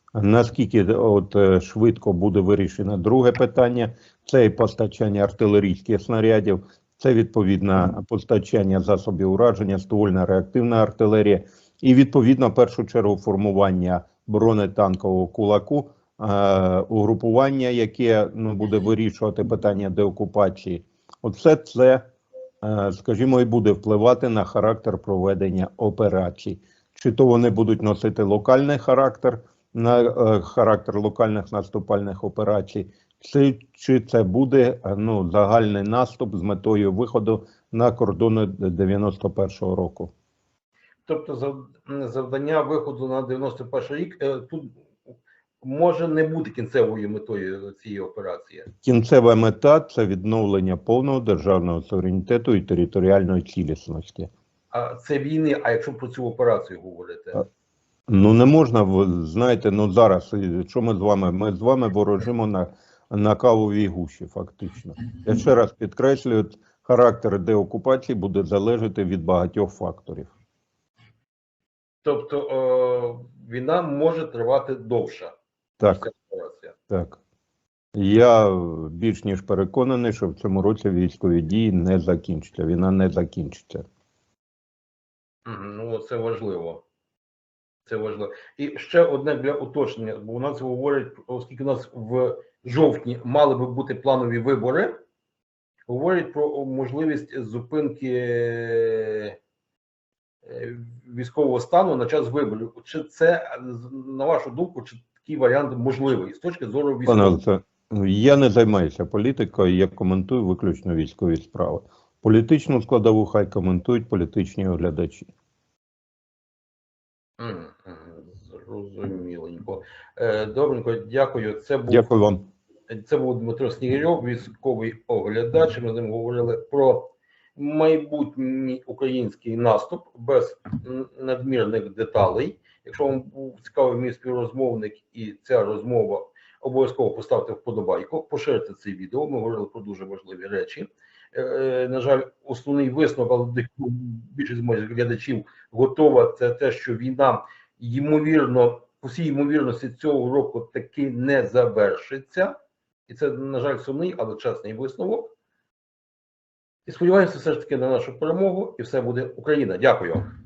Наскільки от е, швидко буде вирішено друге питання, це і постачання артилерійських снарядів, це відповідно постачання засобів ураження, ствольна реактивна артилерія, і відповідно в першу чергу формування бронетанкового кулаку, е, угрупування, яке ну, буде вирішувати питання деокупації. Оце це, е, скажімо, і буде впливати на характер проведення операцій. Чи то вони будуть носити локальний характер, на е, характер локальних наступальних операцій, чи, чи це буде е, ну, загальний наступ з метою виходу на кордони 91-го року? Тобто, завдання виходу на 91 рік е, тут може не бути кінцевою метою цієї операції. Кінцева мета це відновлення повного державного суверенітету і територіальної цілісності. А це війни. А якщо про цю операцію говорити, Ну не можна, знаєте, ну зараз, що ми з вами? Ми з вами ворожимо на, на кавовій гущі, фактично. Я ще раз підкреслюю, характер деокупації буде залежати від багатьох факторів. тобто е, війна може тривати довше. Так, так. Я більш ніж переконаний, що в цьому році військові дії не закінчаться. Війна не закінчиться. Ну, це важливо. Це важливо. І ще одне для уточнення, бо у нас говорять, оскільки у нас в жовтні мали би бути планові вибори, говорять про можливість зупинки е, військового стану на час виборів. Чи це, на вашу думку, чи такий варіант можливий з точки зору військового? Я не займаюся політикою, я коментую виключно військові справи. Політичну складову хай коментують політичні оглядачі. Зрозуміленько. Е, Добренько, дякую. Це був Дякую вам. Це був Дмитро Снігирьов, військовий оглядач. Ми з ним говорили про майбутній український наступ без надмірних деталей. Якщо вам був цікавий мій співрозмовник і ця розмова, обов'язково поставте вподобайку, поширте це відео. Ми говорили про дуже важливі речі. Е, На жаль, основний висновок, але більшість моїх глядачів готова, це те, що війна ймовірно, по всій ймовірності цього року таки не завершиться. І це, на жаль, сумний, але чесний висновок. І сподіваємося все ж таки на нашу перемогу, і все буде Україна. Дякую.